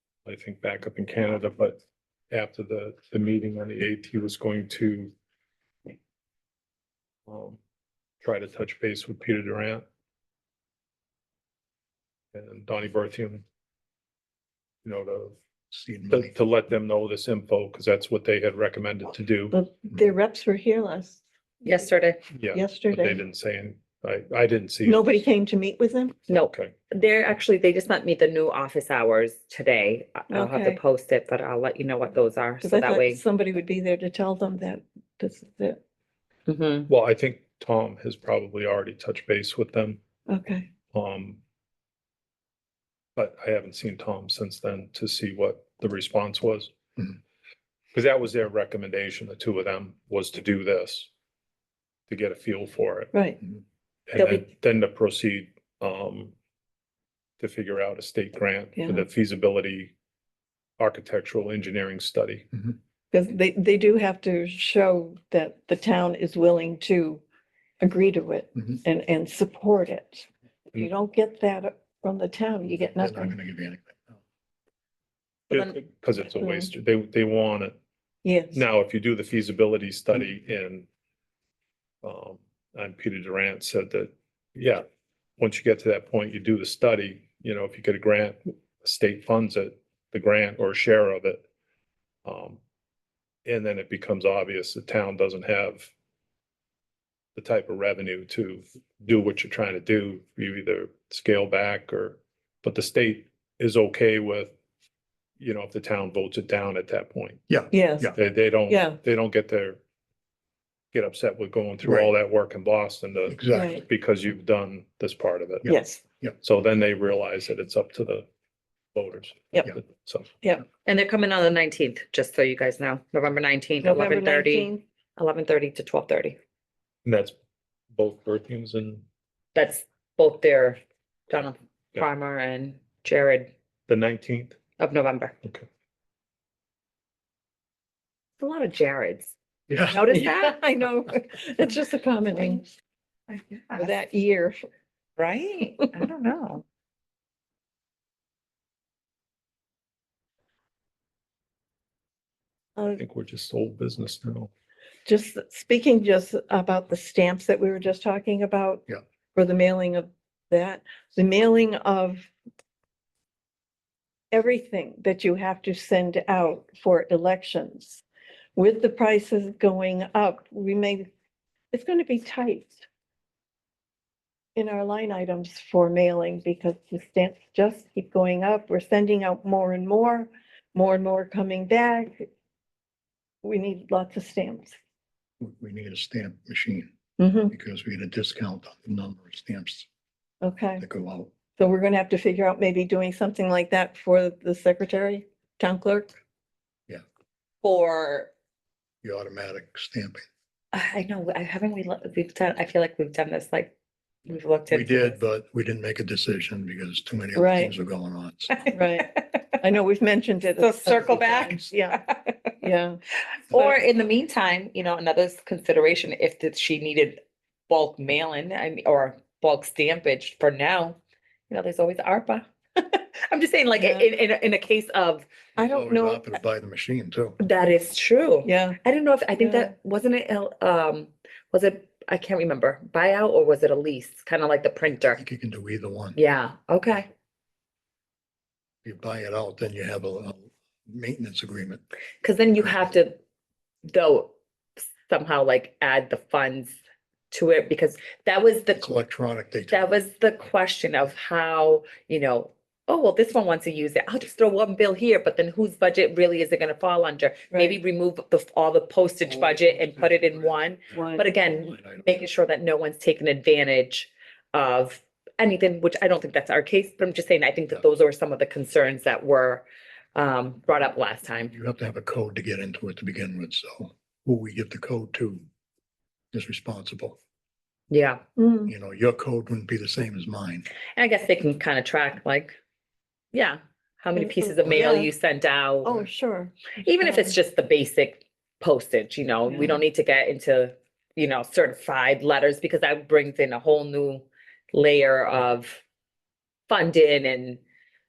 I think back up in Canada, but after the, the meeting on the eighth, he was going to um, try to touch base with Peter Durant and Donnie Berthium. You know, to Seed to, money. to let them know this info, because that's what they had recommended to do. But their reps were here last, Yesterday, Yeah, but they yesterday. didn't say, and I, I didn't see. it. Nobody came to meet with them? nope. Okay, They're actually, they just let me the new office hours today. I- I'll have to Okay. post it, but I'll let you know what those are, Because so I that thought way. somebody would be there to tell them that this is it. Mhm. well, I think Tom has probably already touched base with them, Okay, um. But I haven't seen Tom since then to see what the response was. Mhm. Because that was their recommendation, the two of them, was to do this. To get a feel for it, right. and They'll be- then, then to proceed, um. To figure out a state grant for Yeah. the feasibility architectural engineering study. Because they, they do have to show that the town is willing to agree to it Mhm. and, and support it. If you Mm. don't get that from the town, you get They're not nothing. gonna give you anything. Well, then- Because it's a Mm-hmm. Mm. waste, they, they want it. Yes. Now, if you do the feasibility study in, um, and Peter Durant said that, yeah, once you get to that point, you do the study, you know, if you get a grant, the state funds it, the grant or share of it. Um, and then it becomes obvious the town doesn't have the type of revenue to do what you're trying to do. You either scale back or, but the state is okay with, you know, if the town votes it down at that point. Yes, Yeah. They, they don't, Yeah. they don't get their, get upset with going through all that work in Boston to, Exactly. Right. because you've done this part of it. yes. So then they realize that it's up to the voters. Yep. So, And they're coming on the nineteenth, just so you guys know, November nineteenth, November eleven thirty, 19th, eleven thirty to twelve thirty. and that's both Berthiums and That's both their Donald Yeah. Farmer and Jared the nineteenth. of November. Okay. A lot of Jareds. Yeah. Notice Yeah, that? I know. It's just a common name for that year. Right? I don't know. Uh, Um, I think we're just old business now. Just speaking just about the stamps that we were just talking about. Yeah. For the mailing of that, the mailing of everything that you have to send out for elections. With the prices going up, we may, it's going to be tight in our line items for mailing because the stamps just keep going up. We're sending out more and more, more and more coming back. We need lots of stamps. We- We need a stamp machine Mm-hmm, because we get a discount on the number of stamps okay. that go out. So we're gonna have to figure out maybe doing something like that for the secretary, town clerk? For The automatic stamping. I I know, I haven't, we, lo- we've done, I feel like we've done this, like, we've looked at. We did, but we didn't make a decision because too many other Right. things were going on. So Right. I know we've mentioned it. a So couple circle back. times. Yeah, yeah. Or in the meantime, you know, another s- consideration, if that she needed bulk mailing, I mean, or bulk stampage for now, you know, there's always ARPA. I'm just saying, like, Yeah. in, in, a- in a case of, I it's don't always know. opted to Buy the machine too. that is true. Yeah, I don't know if, I think Yeah. that, wasn't it, el- um, was it, I can't remember, buyout or was it a lease, kind of like the I printer? think you can do either one. Yeah, okay. You buy it out, then you have a, a maintenance agreement. Cause then you have to, though, somehow like add the funds to it, because that was It's the, electronic. They. that was the question of how, you know, oh, well, this one wants to use it. I'll just throw one bill here, but then whose budget really is it gonna fall under? Maybe remove the, all the postage All the budget and put it in postage, right. one, One. but again, Line item. making sure that no one's taken advantage of anything, which I don't think that's our case, but I'm just saying, I think that those are some of the concerns that were um, brought up last time. You have to have a code to get into it to begin with, so who we give the code to is responsible. Yeah. Mm, You know, your code wouldn't be the same as mine. And I guess they can kind of track like, yeah, how many Mm, mm, pieces of mail yeah. you sent out, Oh, sure. even if it's um, just the basic postage, you know, we Yeah. don't need to get into, you know, certified letters because that brings in a whole new layer of funding and